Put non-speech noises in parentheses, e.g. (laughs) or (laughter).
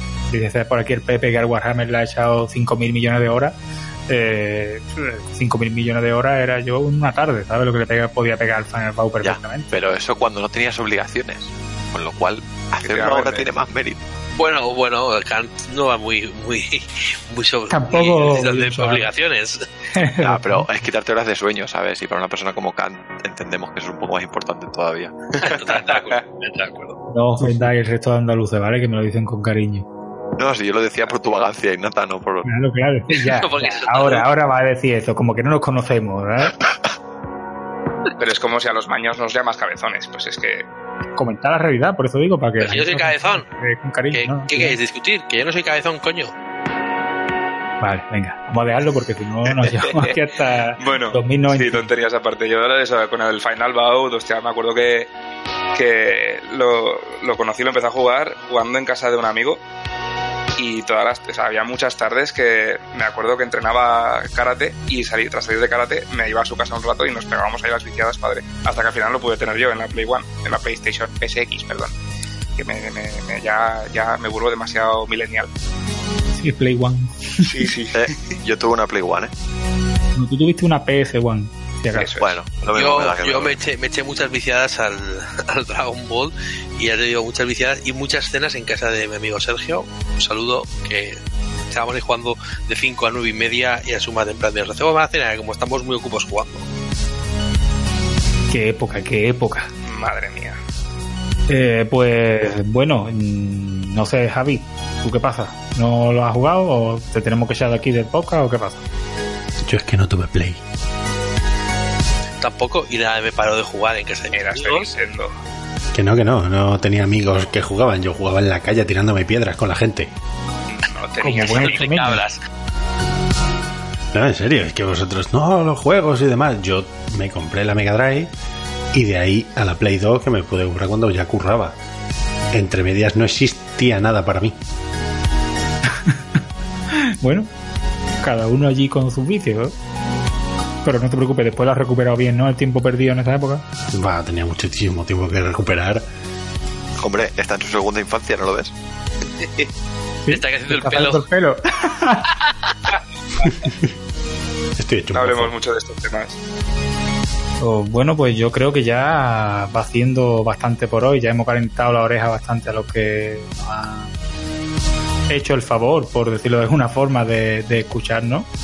Dice por aquí el Pepe que al Warhammer le ha echado 5.000 millones de horas. Eh, 5.000 millones de horas era yo una tarde, ¿sabes? Lo que le pega- podía pegar al Final Ya, perfectamente. pero eso cuando no tenías obligaciones. Con lo cual, hacerlo Efectivamente. ahora tiene más mérito. Bueno, bueno, Kant no va muy, muy, muy sobre Tampoco- muy de obligaciones. (laughs) Ah, pero es quitarte horas de sueño, ¿sabes? Y para una persona como Kant entendemos que eso es un poco más importante todavía. Totalmente de acuerdo, (laughs) totalmente de acuerdo. No ofendáis el resto de andaluces, ¿vale? Que me lo dicen con cariño. No, si yo lo decía por tu vagancia, Innata, no por... Claro, claro. Ya, (laughs) eso- Ahora, ahora va a decir esto, como que no nos conocemos, ¿verdad? Pero es como si a los maños nos llamas cabezones. Pues es que Comentar la realidad, por eso digo, para que. Pero si yo soy cabezón. Con cariño, ¿Qué, ¿no? ¿Qué queréis discutir? Que yo no soy cabezón, coño. Vale, venga, vamos a dejarlo porque si no nos (laughs) llevamos aquí hasta Bueno, 2090. sí, tonterías aparte. Yo ahora eso, con el Final Bout, hostia, me acuerdo que, que lo, lo conocí, lo empecé a jugar jugando en casa de un amigo. Y todas las, o sea, había muchas tardes que me acuerdo que entrenaba karate y salí, tras salir de karate me iba a su casa un rato y nos pegábamos ahí las viciadas, padre. Hasta que al final lo pude tener yo en la Play One, en la PlayStation PSX, perdón. Que me, me- me- ya, ya me vuelvo demasiado millennial. Sí, Play One. (laughs) Sí, sí. Eh, yo tuve una Play One, ¿eh? No, tú tuviste una PS One, es. Bueno, lo mismo Yo, me da que yo me- me, eché, me eché muchas viciadas al, (laughs) al Dragon Ball y ya te digo, muchas viciadas y muchas cenas en casa de mi amigo Sergio. Un saludo que estábamos ahí jugando de 5 a 9 y media y a suma temprano de recebo una cena, como estamos muy ocupados jugando. Qué época, qué época. Madre mía. Eh, pues bueno, mm, no sé, Javi, ¿tú qué pasa? ¿No lo has jugado o te tenemos que echar de aquí del podcast o qué pasa? Yo es que no tuve Play. Tampoco y nada, me paró de jugar en Eras de amigos. Nintendo. Que no, que no. No tenía amigos que jugaban. Yo jugaba en la calle tirándome piedras con la gente. No extremeño. Cabras. No, en serio. Es que vosotros, no, los juegos y demás. Yo me compré la Mega Drive y de ahí a la Play 2 que me pude comprar cuando ya curraba. Entre medias no existía nada para mí. (laughs) Bueno, cada uno allí con sus vicios. ¿eh? Pero no te preocupes, después lo has recuperado bien, ¿no? El tiempo perdido en esa época. Va, tenía muchísimo tiempo que recuperar. Hombre, está en su segunda infancia, ¿no lo ves? Está creciendo el Está pelo. el pelo. (laughs) Estoy hecho No hablemos poco. mucho de estos temas. Oh, bueno, pues yo creo que ya va haciendo bastante por hoy. Ya hemos calentado la oreja bastante a los que nos han hecho el favor, por decirlo de alguna forma, de, de escucharnos.